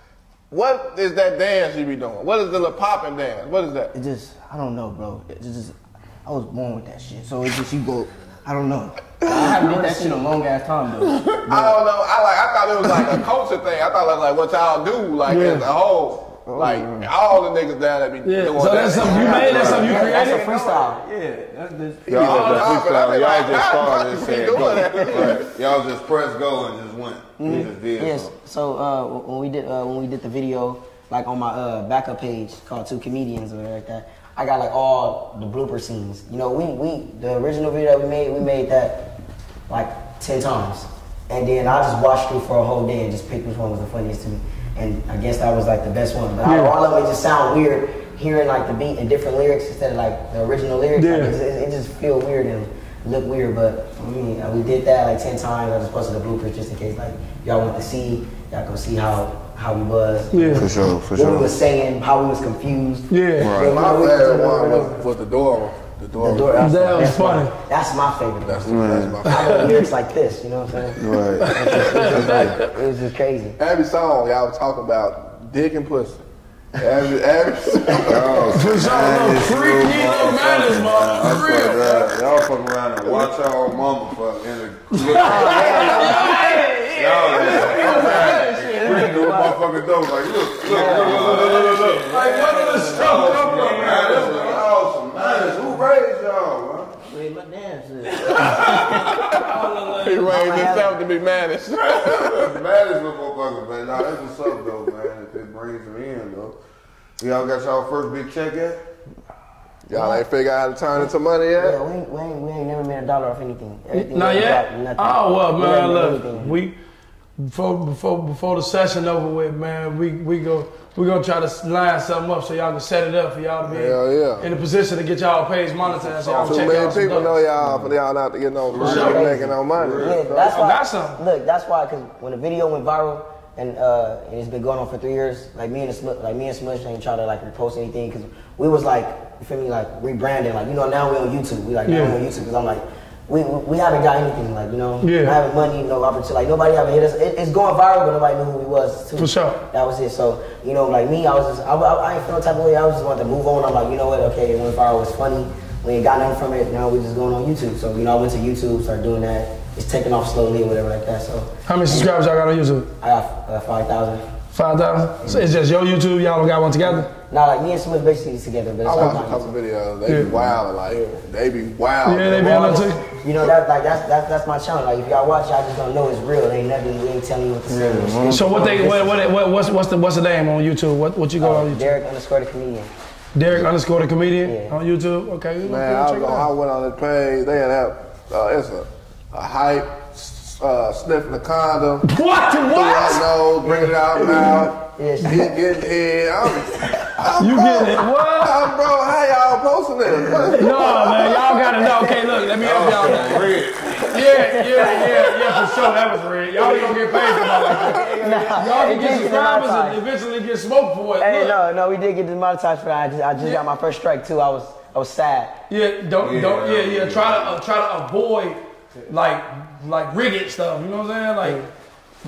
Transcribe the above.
what is that dance you be doing? What is the little popping dance? What is that? It just, I don't know, bro. It just, I was born with that shit. So it just, you go, I don't know. I haven't did that shit a long ass time though. I don't know. I like. I thought it was like a culture thing. I thought it was like what y'all do, like as a whole. Like all the niggas down there be Yeah, doing so that. that's something you made, that's something you that's created? a freestyle. Yeah, that's the, Y'all Oh, just nah, but I freestyle. mean, Y'all like, just how started the and said go. Right. Y'all just press go and just went. You just did Yes. So uh, when we did uh, when we did the video, like on my uh, backup page called Two Comedians or whatever like that, I got like all the blooper scenes. You know, we we the original video that we made, we made that like ten times, and then I just watched through for a whole day and just picked which one was the funniest to me, and I guess that was like the best one. But out of all of them, it just sound weird hearing like the beat and different lyrics instead of like the original lyrics. Yeah. it's- it, it just feel weird and look weird. But I mean, we did that like ten times. I just posted the bloopers just in case like y'all want to see, y'all go see how how we was. Yeah. For sure, for What we was saying, how we was confused. Yeah. Right. My we- we- favorite one we- was, was the door. The door. The door, that's, That was that's my- funny. That's my favorite. That's, one. that's my I favorite. know lyrics like this, you know what I'm saying? Right. It was just, it was just crazy. Every song y'all was talking about dick and pussy. Every every song. Y'all For sure, little freaky little madness, man. For real. Y'all fuck around and watch y'all mama fuck in the Y'all Freaking through a motherfucking door like look, look, look, look, look, look, look, look. Like, what did the stuff come from? Madness, y'all some madness. Who raised y'all, man? Wait, my dance is. He raised himself to be managed. Madness with motherfuckers, man. Nah, that's what's up though, man. If it brings them in though. Y'all got y'all first big check yet? Y'all ain't figure out how to turn into money yet? Yeah, we ain't, we ain't, we ain't never made a dollar off anything. Everything Not yet. got, nothing. Oh well, man. never made Look, we before before before the session over with, man. We we go we gonna try to line something up so y'all can set it up for y'all to be Hell yeah. in a position to get y'all page monetized. So y'all Too check many out some people know y'all, but y'all not to get no money, sure. making no money. Yeah, that's I why. got some. Look, that's why. Cause when the video went viral, and uh, and it's been going on for three years. Like me and the Smush, like me and Smush ain't try to like repost anything because we was like, you feel me, like rebranding. Like you know now we on YouTube. We like now Yeah. we on YouTube because I'm like. We, we haven't got anything like you know Yeah. having money no opportunity like nobody haven't hit us it, it's going viral but nobody knew who we was too For sure. that was it so you know like me I was just I, I, I ain't feel no type of way I was just wanted to move on I'm like you know what okay it went viral it was funny we ain't got nothing from it now we just going on YouTube so you know I went to YouTube started doing that it's taking off slowly or whatever like that so How many subscribers y'all got on YouTube? I got uh, five thousand. Five thousand. So it's just your YouTube. Y'all don't got one together. Now, like me and Smush basically together, but it's I all watched a my couple videos. They be wild, like they be wild. Yeah, they be man. on there too. You know that like that's that's that's my channel. Like if y'all watch, y'all just don't know it's real. They ain't nothing. We ain't telling you what to say. So what they what, what, what what's what's the what's the name on YouTube? What what you go on Uh, YouTube? Derrick underscore the comedian. Derrick underscore the comedian Yeah. on YouTube. Okay, Man, I, check it was on, I went on the page. They had that. Uh, it's a, a hype. Uh, sniffing the condom. What? What? our nose, bring it out mouth. Yeah, she- Get, get head. I'm, I'm, You bro, getting it? What? I'm, bro, how y'all posting this? What? No, man, y'all gotta know. Okay, look, let me help y'all. now. Yeah, yeah, yeah, yeah, for sure. That was red. Y'all ain't gonna get paid for that like that. Y'all it can did get get subscribers and demonetized. eventually get smoked for it. Hey, Look. no, no, we did get demonetized for that. I just, I just Yeah. got my first strike too. I was, I was sad. Yeah, don't, don't, yeah, yeah. Try to, uh, try to avoid like, like rigged stuff. You know what I'm saying? Like,